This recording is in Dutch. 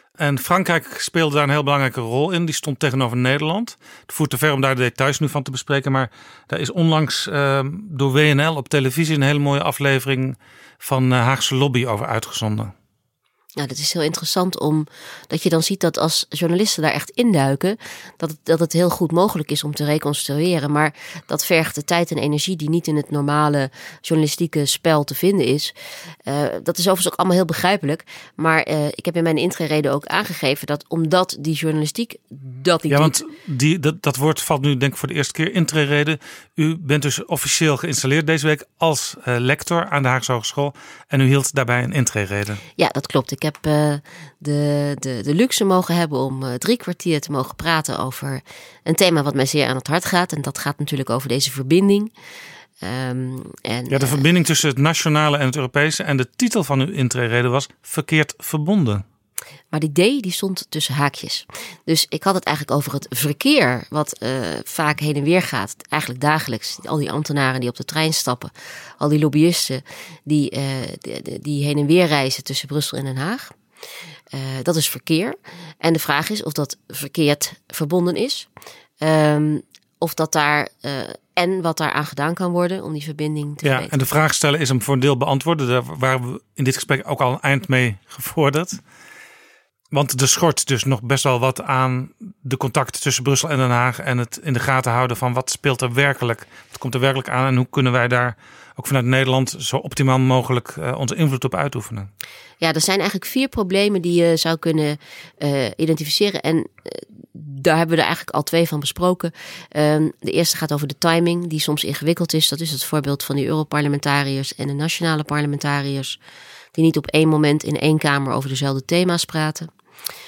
En Frankrijk speelde daar een heel belangrijke rol in. Die stond tegenover Nederland. Het voert te ver om daar de details nu van te bespreken. Maar daar is onlangs uh, door WNL op televisie een hele mooie aflevering van uh, Haagse Lobby over uitgezonden. Nou, dat is heel interessant om dat je dan ziet dat als journalisten daar echt induiken, dat het, dat het heel goed mogelijk is om te reconstrueren. Maar dat vergt de tijd en energie die niet in het normale journalistieke spel te vinden is. Uh, dat is overigens ook allemaal heel begrijpelijk. Maar uh, ik heb in mijn intrede ook aangegeven dat omdat die journalistiek dat niet Ja, want die, dat, dat woord valt nu denk ik voor de eerste keer intrede. U bent dus officieel geïnstalleerd deze week als uh, lector aan de Haagse Hogeschool. En u hield daarbij een intrede. Ja, dat klopt. Ik heb uh, de, de, de luxe mogen hebben om uh, drie kwartier te mogen praten over een thema wat mij zeer aan het hart gaat. En dat gaat natuurlijk over deze verbinding. Um, en, ja, de verbinding tussen het nationale en het Europese. En de titel van uw intrede was Verkeerd verbonden. Maar die D die stond tussen haakjes. Dus ik had het eigenlijk over het verkeer, wat uh, vaak heen en weer gaat. Eigenlijk dagelijks. Al die ambtenaren die op de trein stappen. Al die lobbyisten die, uh, die, die, heen en weer reizen tussen Brussel en Den Haag. Uh, dat is verkeer. En de vraag is of dat verkeerd verbonden is. Um, of dat daar en wat daaraan gedaan kan worden om die verbinding te Ja, verbeteren. en de vraag stellen is hem voor een deel beantwoorden. Daar waren we in dit gesprek ook al een eind mee gevorderd. Want er schort dus nog best wel wat aan de contacten tussen Brussel en Den Haag. En het in de gaten houden van wat speelt er werkelijk. Wat komt er werkelijk aan en hoe kunnen wij daar ook vanuit Nederland zo optimaal mogelijk uh, onze invloed op uitoefenen. Ja, er zijn eigenlijk vier problemen die je zou kunnen uh, identificeren. En uh, daar hebben we er eigenlijk al twee van besproken. Um, de eerste gaat over de timing, die soms ingewikkeld is. Dat is het voorbeeld van die Europarlementariërs en de nationale parlementariërs. Die niet op één moment in één kamer over dezelfde thema's praten.